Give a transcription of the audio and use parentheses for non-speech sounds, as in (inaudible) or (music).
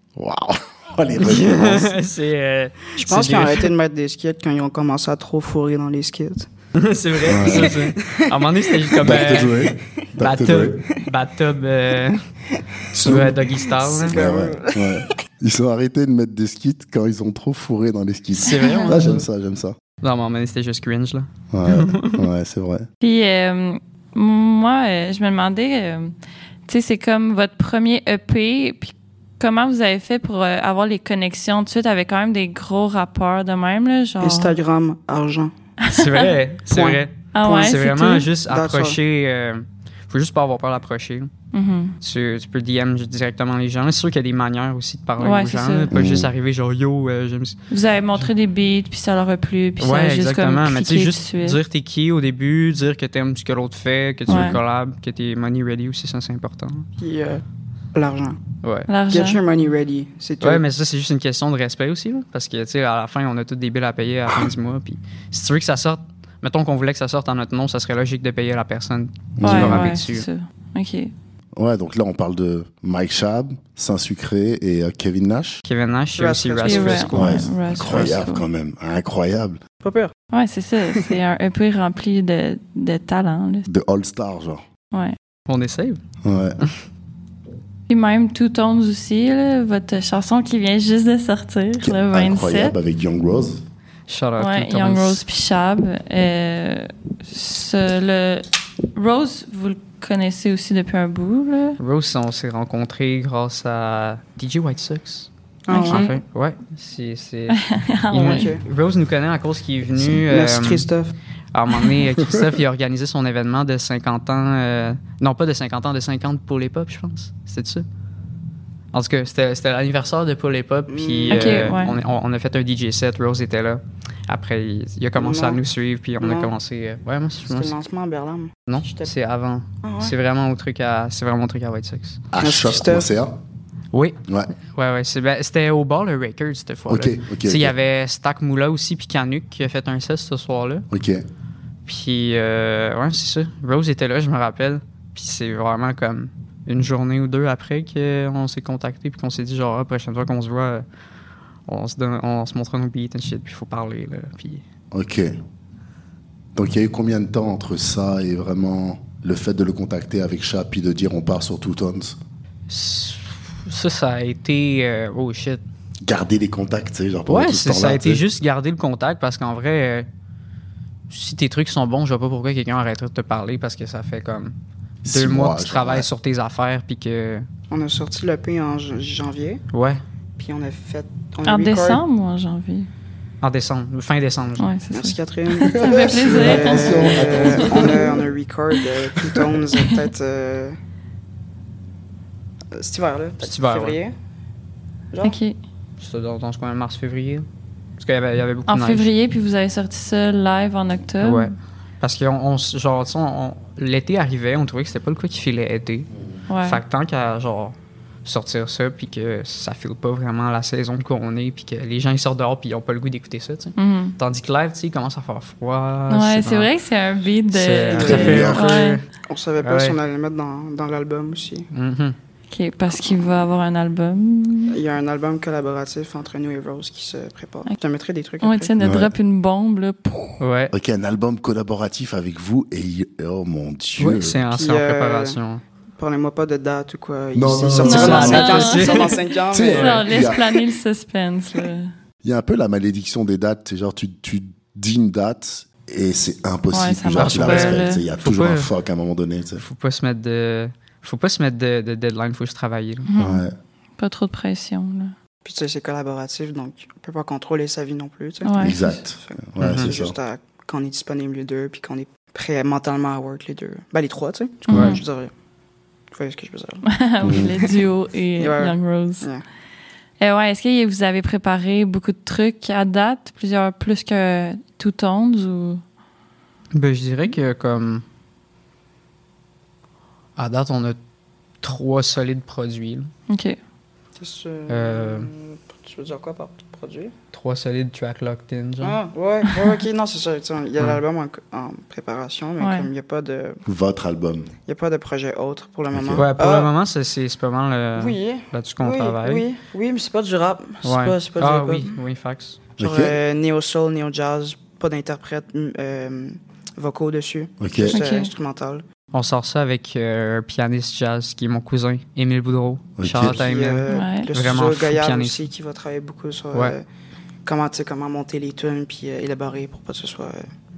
Waouh (laughs) Les références (laughs) c'est euh, Je C'est pense qu'ils ont des- (laughs) arrêté de mettre des skits quand ils ont commencé à trop fourrer dans les skits. c'est vrai. Ouais. ça, c'est- À un moment donné, c'était juste comme Dr. Dre. euh, Dr. Dre. bathtub, bathtub euh, sur euh, Doggy Style. C'est Ouais, vrai. Ben ouais, ouais. Ils sont arrêtés de mettre des skits quand ils ont trop fourré dans les skits. C'est vrai, hein. on Là, a- j'aime ça, j'aime ça. Non, mais à un moment donné, c'était juste cringe là. (laughs) Ouais, ouais c'est vrai. Puis euh, moi, euh, je me demandais, euh, tu sais, c'est comme votre premier EP, puis comment vous avez fait pour euh, avoir les connexions tout de suite avec quand même des gros rappeurs de même, là, genre... Instagram, argent. C'est vrai, c'est Point. vrai. ah point, ouais, c'est c'est vraiment tout? juste That's approcher. euh, faut juste pas avoir peur d'approcher. Mhm. Tu, tu peux DM directement les gens. C'est sûr qu'il y a des manières aussi de parler Ouais, aux c'est gens. ça. là. Pas Mhm. juste arriver genre yo, euh, j'aime Vous avez montré des beats, puis ça leur a plu, puis ça a Ouais, juste exactement. comme Mais tu sais, cliqué juste tout de suite. dire t'es qui au début, dire que t'aimes ce que l'autre fait, que tu Ouais. veux collab, que t'es money ready aussi, ça c'est important. Puis euh, l'argent. Ouais. L'argent. Get your money ready. C'est tout. Ouais, mais ça, c'est juste une question de respect aussi, là, parce que, tu sais, à la fin, on a tous des billes à payer à la fin du mois, puis si tu veux que ça sorte, mettons qu'on voulait que ça sorte en notre nom, ça serait logique de payer la personne. Ouais, vas ouais, rapper c'est dessus. ça. OK. Ouais, donc là, on parle de Mike Schaab, Saint-Sucré et euh, Kevin Nash. Kevin Nash, il y a aussi Rascal. Rascal Et School. ouais, Rascal Incroyable School. quand même, incroyable. Pas peur. Ouais, c'est ça. C'est un EP rempli de, de talent. Là. De All-Star, genre. Ouais. On essaye. Ouais. Puis même Two Tones aussi, là, votre chanson qui vient juste de sortir, le 27. Incroyable avec Young Rose. Shout out Ouais, tout le Young temps. Rose puis Shab. Euh, ce- le Rose, vous le connaissez aussi depuis un bout, là. Rose, on s'est rencontrés grâce à DJ White Sox. Ah, Ok. ouais. Enfin, ouais, c'est. c'est- Mm. (laughs) Ah il nous- ouais. Rose nous connaît à cause qu'il est venu. Merci euh, Christophe. À un moment donné, euh, Christophe, il a organisé son événement de 50 ans. euh, non, pas de 50 ans, de 50 pour les pop, je pense. C'était ça? En Mm. tout cas, c'était c'était l'anniversaire de Paul et Pop, puis Ok, euh, ouais. on, on- on a fait un DJ set, Rose était là. après, il, il a commencé Non. à nous suivre, puis on Non. a commencé. euh, ouais, moi, c'est- C'était moi, le c'est- lancement à Berlin. moi. Non, J'étais- c'est avant. Ah ouais? C'est vraiment au truc à, c'est vraiment au truc à White Sox. À Merci, choc.ca. Oui, Ouais. ouais, ouais. c'est- ben, c'était au bar le record cette fois. Ok, ok, Il ok. y avait Stack Moula aussi, puis Canuck qui a fait un 16 ce soir-là. Ok. Puis, euh, ouais, c'est ça. Rose était là, je me rappelle. Puis c'est vraiment comme une journée ou deux après qu'on s'est contacté, puis qu'on s'est dit, genre, la prochaine fois qu'on se voit, euh, on se, donne, on se montre nos billets and shit, puis il faut parler, là. Puis Ok. Donc il y a eu combien de temps entre ça et vraiment le fait de le contacter avec chat puis de dire on part sur Two Tons ça, ça a été. euh, oh shit. Garder les contacts, tu sais, genre pendant Ouais, tout ce c'est- ça temps-là, a été tu sais. juste garder le contact parce qu'en vrai, euh, si tes trucs sont bons, je vois pas pourquoi quelqu'un arrêterait de te parler parce que ça fait comme Six deux mois que tu genre, travailles ouais. sur tes affaires puis que. On a sorti le P en jan- janvier, Ouais, puis on a fait. on a En record- décembre ou en janvier? en décembre, fin décembre. genre. Ouais, c'est Merci ça. Catherine. Ça me fait plaisir. Attention, Euh, on, a, on a record euh, Two Tones euh, peut-être euh, euh, cet hiver-là. peut-être Cet hiver, février. Genre. OK. C'était dans, dans ce coin mars-février. Parce qu'il y avait, il y avait beaucoup En de neige. février, puis vous avez sorti ça live en octobre. Ouais. Parce que on, on s- genre, tu sais, on- on- l'été arrivait, on trouvait que c'était pas le coup qui filait été. Ouais. Fait que tant qu'à genre, sortir ça, puis que ça file pas vraiment la saison qu'on est, puis que les gens ils sortent dehors, puis ils ont pas le goût d'écouter ça, tu sais. Mhm. Tandis que live, tu sais, il commence à faire froid. ouais, c'est dans- vrai que c'est un beat de. C'est de- très fait un peu- Ouais. On savait pas Ah Ouais. si on allait le mettre dans, dans l'album aussi. Mhm. OK, parce qu'il va avoir un album. Il y a un album collaboratif entre nous et Rose qui se prépare. Je te mettrai des trucs. Ouais, après. tiens, elle Ouais. drop une bombe, là. Pouf. Ouais. Ok, un album collaboratif avec vous et il- oh mon dieu. Ouais, c'est en, Puis, c'est en euh, préparation. Parlez-moi pas de date ou quoi. Non, il non, il sortira non, dans non, cinq non. ans, il sort dans 5 ans. Tu mais- euh, sais, Alors, il y laisse a- planer le suspense, là. Il y a un peu la malédiction des dates, c'est genre tu, tu dis une date et c'est impossible Ouais, ça que genre, marche tu la pas, respectes. là. tu sais, Il y a Faut toujours pas- un fuck à un moment donné. tu sais. Faut pas se mettre de. Faut pas se mettre de, de deadline, faut juste travailler. là. Ouais. Mhm. Pas trop de pression, là. Puis tu sais, c'est collaboratif, donc on peut pas contrôler sa vie non plus. tu sais. Ouais. (laughs) Exact. Fait que Ouais, Mhm. c'est C'est ça. juste à- quand on est disponible les deux, puis qu'on est prêt mentalement à work les deux. Ben, les trois, tu sais. Mhm. Ouais, Je veux dire, vous voyez ce que je veux dire. oui, le duo et Mm. Ouais. Young Rose. Ouais. Euh, ouais, est-ce que vous avez préparé beaucoup de trucs à date, plusieurs plus que Two Tones ou Ben, je dirais que comme. À date, on a trois solides produits. là. Ok. Qu'est-ce que, Euh. Tu veux dire quoi par petit produit? Trois solides track locked in, genre. Ah, ouais, ouais, ok, non, c'est ça. tu sais, Il y a Ouais. l'album en, en préparation, mais Ouais. comme il n'y a, pas de- Votre album. il y a pas de projet autre pour le moment. Ouais, pour Ah, le moment, c'est- c'est c'est pas mal euh, Oui, là-dessus qu'on oui, travaille. oui, oui, mais c'est pas du rap. C'est Ouais. pas, c'est pas du ah hip-hop. oui, oui, fax. Genre euh, Ok. néo-soul, néo-jazz, pas d'interprète euh, vocaux dessus, Ok. juste Ok. euh, instrumental. On sort ça avec euh, un pianiste jazz qui est mon cousin, Émile Boudreau. Ok. Charlotte Puis, Émile. euh, Ouais. Le Vraiment studio fou Gaillard pianiste. aussi qui va travailler beaucoup sur Ouais. euh, comment, tu sais, comment monter les tunes puis euh, élaborer pour pas que ce soit euh,